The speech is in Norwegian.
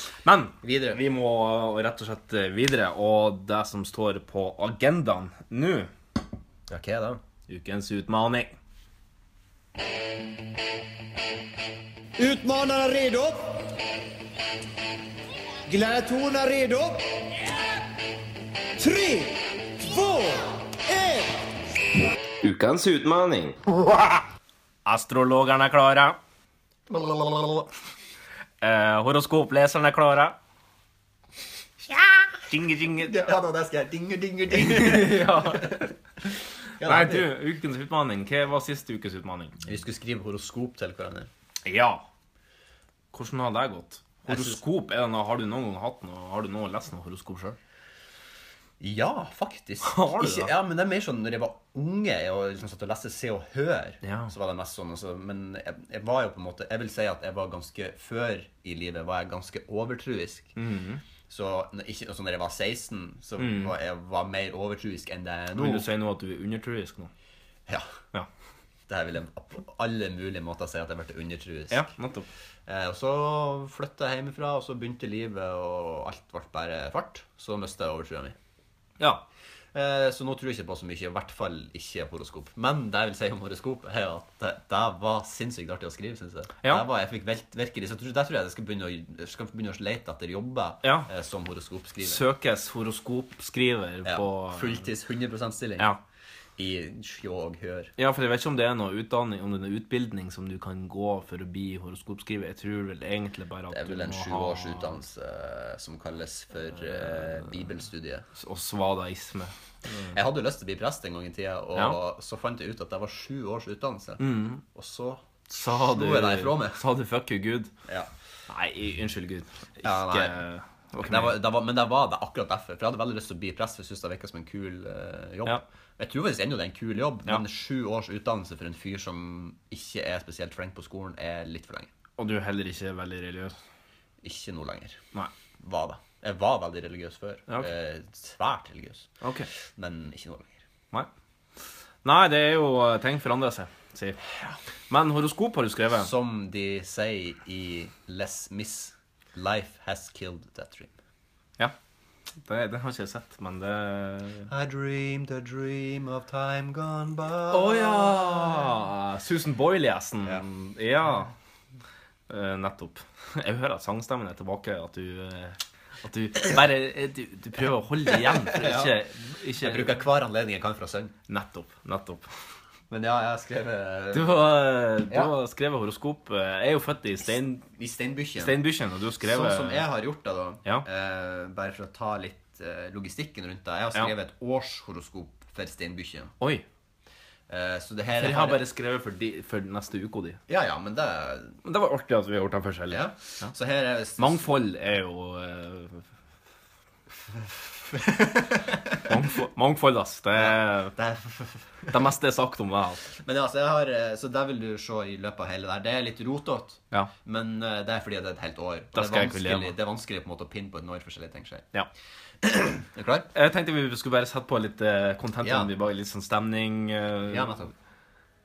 Men Videre. vi må eh, rett og slett videre. Og det som står på agendaen nå, Ja, hva da? ukens utfordring. Utmanaren redo. Gladiatorerna redo. Tre, två, ett. Ukens utfordring. Astrologerne er klare. Eh, horoskopleserne er klare. Jinge, jinge. Ja, da, det skal jeg dinge, dinge, dinge. Ja. Ja, Nei, det du, er ukens utfordring. Hva var siste ukes utfordring? Vi skulle skrive horoskop til hverandre. Ja. Hvordan har det gått? Horoskop, er det noe, Har du noen gang hatt noe, har du noe lest noe horoskop sjøl? Ja, faktisk. Har du det? Ikke, ja, men det er mer sånn når jeg var unge og liksom satt og leste Se og Hør, Ja. så var det mest sånn. Altså, men jeg, jeg var jo på en måte Jeg vil si at jeg var ganske Før i livet var jeg ganske overtruisk. Mm. Så når, ikke, altså, når jeg var 16, så var jeg var mer overtruisk enn det er nå. Vil Mm. du si nå at du er undertruisk nå? Ja. Ja. Det her vil jeg på alle mulige måter si at jeg ble undertruisk. ja nettopp. Eh, og så flytta jeg hjemmefra, og så begynte livet, og alt ble bare fart. Så mista jeg overtrua mi. Ja. Eh, Så nå tror jeg ikke på så mye, i hvert fall ikke horoskop. Men det jeg vil si om horoskop, er at det, det var sinnssykt artig å skrive, syns jeg. Ja. Det var, jeg fikk velt, virkelig, så jeg tror, Der tror jeg jeg skal begynne å, jeg skal begynne å lete etter jobber Ja. eh, som horoskopskriver. Søkes horoskopskriver Ja, på fulltids 100 %-stilling Ja. i Sjå og Hør. Ja, for jeg vet ikke om det er noe utdanning, om det er noe utbildning som du kan gå for å bli horoskopskriver. Jeg tror vel egentlig bare Det at er vel du en må sju ha års utdannelse eh, som kalles for eh, bibelstudiet. Og svadaisme. Jeg hadde jo lyst til å bli prest en gang i tida, og Ja. så fant jeg ut at det var sju års utdannelse. Og så Sa du, jeg deg ifra meg. sa du fuck you, Gud? Ja. Nei, i- unnskyld, Gud. Ikke Ja, nei. det var ikke Det var, meg. det var, men det var det akkurat derfor. For jeg hadde veldig lyst til å bli prest. For jeg synes det virka som en kul eh, jobb. Ja. Jeg tror faktisk ennå det er en kul jobb, Ja. men sju års utdannelse for en fyr som ikke er spesielt flink på skolen, er litt for lenge. Og du er heller ikke veldig religiøs. Ikke nå lenger. Nei. Var det. Jeg var veldig religiøs før. Ja, ok. eh, svært religiøs. Ok. Men ikke nå lenger. Nei. Nei, det er jo eh, Ting forandrer seg, si. Men horoskop har du skrevet. Som de sier i Les Miss Life has killed that dream. Ja. Det, det har ikke jeg sett, men det I dreamed a dream of time gone by. Å ja! Susan Boyle-gjesten. Ja. Eh, nettopp. Jeg hører at sangstemmen er tilbake. At du eh, At du bare eh, du, du prøver å holde igjen for å ikke, Jeg ikke bruker hver anledning jeg kan for å synge. Nettopp. Nettopp. Men ja, jeg har skrevet Du har, eh, du Ja. har skrevet horoskop. eh, Jeg er jo født i stein, I Steinbykken. Steinbykken, og du har skrevet Sånn som jeg har gjort det, da. Ja. eh, bare for å ta litt eh, logistikken rundt det. Jeg har Ja. skrevet et årshoroskop for Steinbykken. Oi. Eh, så det her For jeg har bare skrevet for, de, for neste uke di. Ja, ja, men det Men det var artig at vi har gjort den forskjellig. ja. Så her er Mangfold er jo eh, Mangfold, mangfold ass. Det er Det- det meste er sagt om det. Altså. Men altså, jeg har, eh, så det vil du se i løpet av hele der. Det er litt rotete, Ja. men eh, det er fordi det er et helt år. Og Da det, skal er jeg ikke leve. vanskelig- det er vanskelig på en måte å pinne på et når forskjellige ting skjer. ja. Er du klar? Jeg tenkte vi skulle bare sette på litt eh, content, Ja. om vi bare litt sånn stemning. eh, Ja, nettopp.